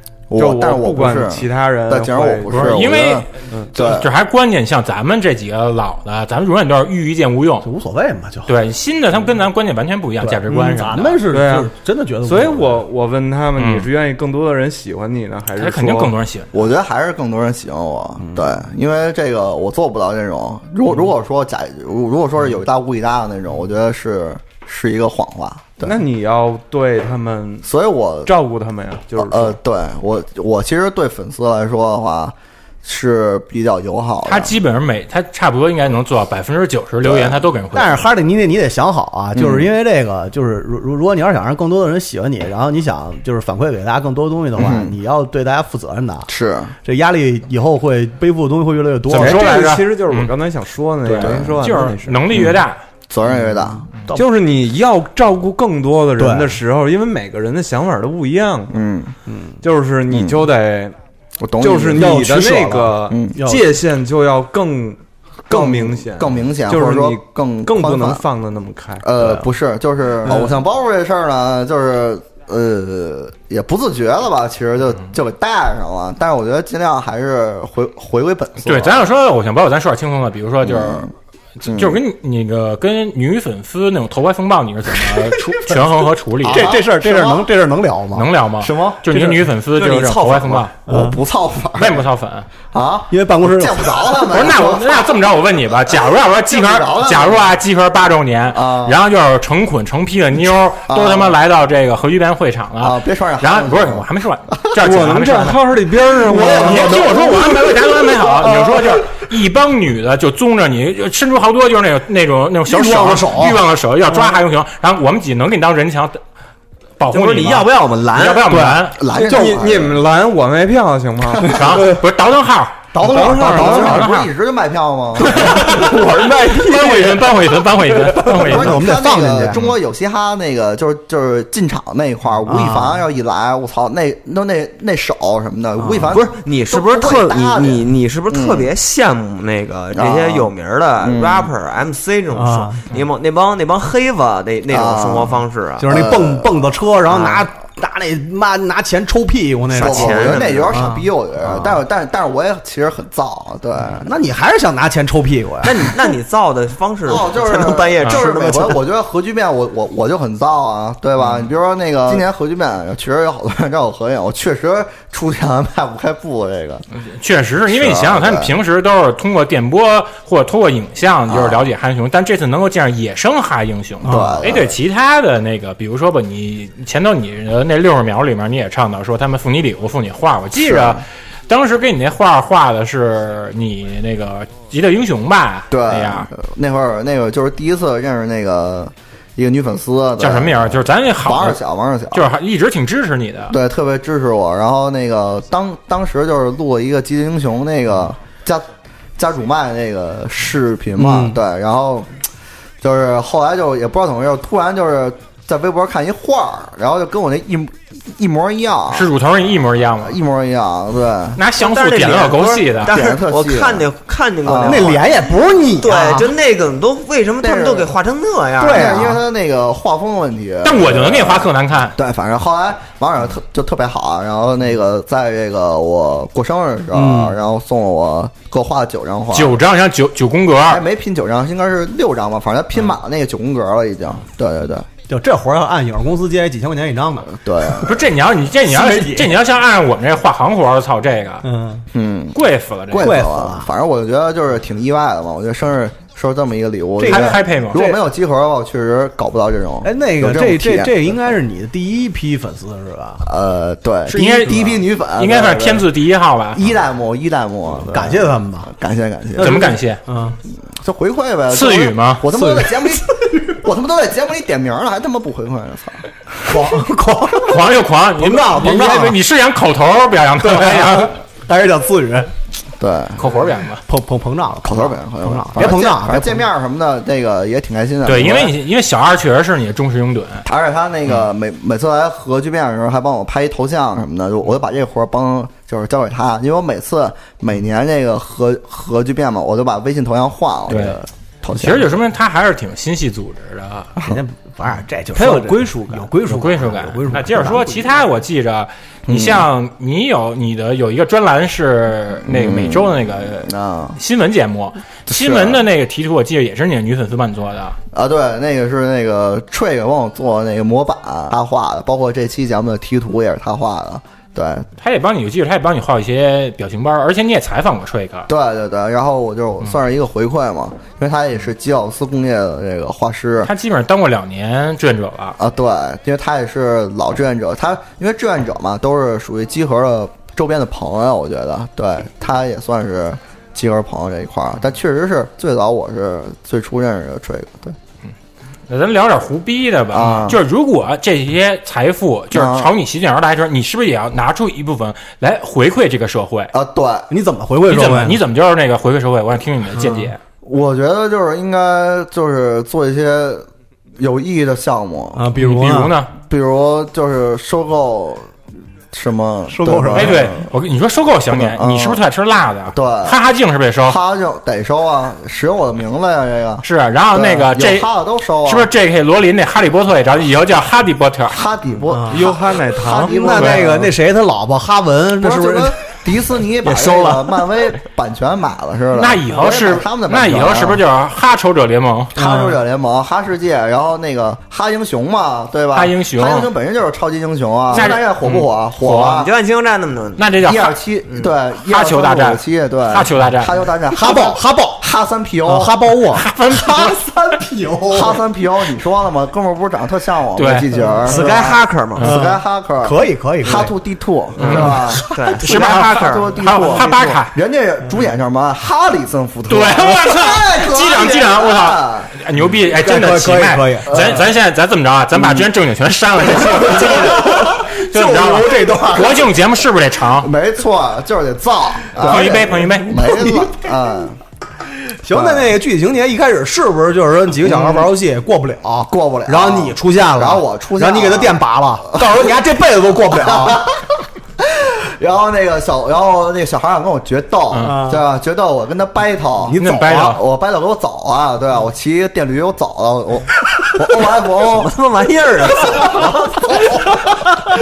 就我但是不我不是管其他人会，但假如我不不是我因觉为得对就还关键，像咱们这几个老的，咱们永远都是欲一见无用就。无所谓嘛，就对，新的他们跟咱观念完全不一样，价值观嗯上咱的。们是对啊就是真的觉得无所所谓，以我我问他们，嗯你是愿意更多的人喜欢你呢，还是哎肯定说更多人喜欢。我觉得还是更多人喜欢我。嗯对，因为这个我做不到这种。如果如果说假，如如果说是有一搭无一搭的那种，我觉得是是一个谎话。对那，你要对他们所以我呃照顾他们呀，就是呃，对我我其实对粉丝来说的话，是比较友好的。他基本上每他差不多应该能做到百分之九十留言，他都给人回。但是哈利，你得你得想好啊，就是因为这个，就是如如如果你要是想让更多的人喜欢你，然后你想就是反馈给大家更多的东西的话，嗯你要对大家负责任的。是这压力以后会背负的东西会越来越多。怎么呃说来这着？个其实就是我刚才想说的那个，您说完嗯就了那是能力越大，责任越大，就是你要照顾更多的人对的时候，因为每个人的想法都不一样，嗯，就是你就得，我懂你的就意思，是你要取的舍那了个嗯要界限就要更更明显，更明显，就或是者说你更更不宽能泛放的那么开。呃，不是，就是嗯偶像包袱这事儿呢，就是呃，也不自觉了吧，其实就嗯就给带上了。但是我觉得尽量还是回回归本色。对，咱要说偶像包，咱说点轻松的，比如说就是。就嗯就是跟你那个跟女粉丝那种投怀风暴，你是怎么处权衡和处理的？哎啊这这事儿这事儿能这事儿能聊吗？啊能聊吗？什么就你女粉丝就是这种投怀风暴，嗯我不操粉为什么不操粉？啊，因为办公室见不着他不们。是，那 我那这么着，我问你吧，假如要说鸡见不着壳，呢假如啊鸡壳八周年啊，然后就是成捆成批的妞儿都他妈来到这个核聚变会场啊了，，别说上海然话后了。不是我还没说完，这儿我还能没说站完呢。哈士里边儿上吗？你听我说，我安排我家都安排 好。你就说就是一帮女的就宗着你，就伸出好多就是那种那种那种小手，欲望的手，啊要抓还不行。然后我们几个能给你当人墙保护就是你你吗要不要我们拦？要不要我们拦？拦着你你们拦我卖票行吗？然后啊不是倒腾 号，倒腾倒腾倒倒腾腾不是一直就卖票吗？ 我是卖搬回去，搬回去，搬回去，搬回不是去。我们得你看那放进个去中国有嘻哈那个，就是就是进场那一块儿，吴亦凡要一来，我操，那都那那手什么的，吴亦凡不是你是不是都特会搭你你理你是不是特别羡慕那个这些有名儿的嗯 rapper、MC 这种生啊那帮那帮那帮黑子那那种啊生活方式啊？就是那蹦蹦的车，然后拿拿那妈拿钱抽屁股那我种我。钱觉得什么那的有点傻逼，我觉得，但是但是但是我也其实很燥，对。那你还是想拿钱抽屁股呀？那你那你造的方式哦， 就是才能半夜吃就是那美么国久，我觉得核聚变，我我我就很燥啊，对吧？你比如说那个今年核聚变，确实有好多人找我合影，我确实出现了迈不开步这个，确实是因啊为你想想，他们平时都是通过电波或者通过影像就是了解哈英雄，但这次能够见上野生哈英雄。啊对哎，对，其他的那个，比如说吧，你前头你的那六十秒里面，你也倡导说他们送你礼物，送你画。我记着当时给你那画画的是你那个极乐英雄吧？对那样。那会儿那个就是第一次认识那个一个女粉丝，对叫什么名儿？就是咱那好王的二小，王二小，就是还一直挺支持你的。对，特别支持我。然后那个当当时就是录了一个《极地英雄》那个家家主麦那个视频嘛，嗯对，然后就是后来就也不知道怎么回事，突然就是在微博看一画儿，然后就跟我那一模一模一样，是啊乳头儿一模一样吗？一模一样，对，拿香但素是那点的脸够细的，但点是得特我细看见看见过啊那那画脸也不是你啊，对，就那个你都为什么他们都给画成那样？对、啊因为他那个画风的问题，但我就能给你画特难看。对，反正后来王小特就特别好啊，然后那个在这个我过生日的时候，然后送了我给我画了九张画，九张，像九九宫格，还没拼九张，应该是六张吧，反正拼满了那个九宫格了，已经。对对对就这活儿要按影视公司接，几千块钱一张的。对，不是这你要你这你要新媒体这你要像按照我们这画行活儿，操这个嗯，嗯，贵死了，这贵个死贵死了了。反正我觉得就是挺意外的嘛，我觉得生日收这么一个礼物，这因为 happy 吗如果没有集合的话，我确实搞不到这种。哎，那有个种这体验这这应该是你的第一批粉丝是吧？呃，对，是应该是第一批女粉，应该算是对天字第一号吧对？一代目一代目，对感谢他们吧。感谢感谢，怎么感谢？嗯，就回馈呗？赐予吗我他妈都在节目里，我他妈都在节目里点名了，还他妈不回馈呢，操！狂就狂，你膨胀你膨胀你你是想口头儿表扬他们哎 啊呀？但是叫自语，对，口活儿表扬吧。膨膨膨胀了，口头本，口头膨胀本了，，别膨胀啊，反别正见面什么的，那个也挺开心的。对，因为你因嗯为小二确实是你的忠实拥趸，而且他那个每每次来核聚变的时候，还帮我拍一头像什么的，就我就把这活儿帮就是交给他，因为我每次每年这个核核聚变嘛，我就把微信头像换了这对个头其像。实就说明他还是挺心系组织的啊。人家不是这就他有归属感有归属有归属感有归属。那接着说，其他我记着，你像你有你的有一个专栏是那个每周的那个啊新闻节目，新闻的那个题图我记得也是你的女粉丝帮你做的，啊，对，那个是那个 Trick 帮我做那个模板，他画的，包括这期节目的题图也是他画的。对，他也帮你，我记得他也帮你画一些表情包，而且你也采访过啊 Trick，对对对，然后我就算是一个回馈嘛，因为他也是基奥斯工业的这个画师，他基本上当过两年志愿者了。啊，对，因为他也是老志愿者，他因为志愿者嘛，都是属于集合的周边的朋友，我觉得对他也算是集合朋友这一块儿，但确实是最早我是最初认识的 Trick，对，那咱聊点胡逼的吧，啊就是如果这些财富就是朝你席卷而来的时候，你是不是也要拿出一部分来回馈这个社会？啊对，嗯你怎么回馈你怎社会么呢？你怎么就是那个回馈社会？我想听听你的见解。我觉得就是应该就是做一些有意义的项目，啊？比如比如？呢？比如就是收购什么收购什么哎，对吧对我跟你说，收购行业，嗯你是不是特爱吃辣的？对哈哈镜是不是也收？他就得收啊，使用我的名字呀、这个是，啊然后那个对这有哈的都收啊，是不是 J.K. 罗琳那哈利波特也着急，以后叫哈利波特？哈底波？优哈奶啊哈糖迪波那特那个那谁他老婆哈文，那不是是不就是跟迪斯尼把也收了这个漫威版权买了似的？那以后我也是买他们的版那权以啊后是不是就是哈仇者联盟？哈守者联盟、哈世界，然后那个哈英雄嘛，对吧？哈英雄哈英雄本身就是超级英雄啊！那嗯大战火不火啊？火你啊！就按金融站那么多，那这叫一哈嗯二七对，一哈二球大战七对，哈球大战哈球大战，哈豹哈 豹哈三 PO，啊哈豹沃，哈三哦 PO，哈三 PO，你说了吗？哥们儿不是长得特像我吗？对嗯这机器人儿呃 Sky Hacker 嘛， Sky Hacker，可以可以，可以啊哈兔 D two 是吧？对， 是吧？哈哈兔 D 哈 two，哈巴卡，人家主演叫什么？哈里森福特。对，我太可操！以了机长，机长，我操，牛逼！哎，真的可以奇可以迈可以，咱咱现在咱这么着啊，咱把之前正经全删了，这就这么着了。这段国庆节目是不是得长？没错，就是得造，碰一杯，碰一杯。没了，嗯。行，那那个具体情节一开始是不是就是说几个小孩玩游戏过不了，哦过不了然后你出现了，然后我出现然了后你给他电拔了，到时候你还这辈子都过 不了。然后那个小，然后那个小孩想跟我决斗，对吧？决斗，我跟他 battle，嗯你怎么 battle？我 battle 给我走啊，对吧？我骑一个电驴，我走了，我 我 O F O，什么玩意儿啊？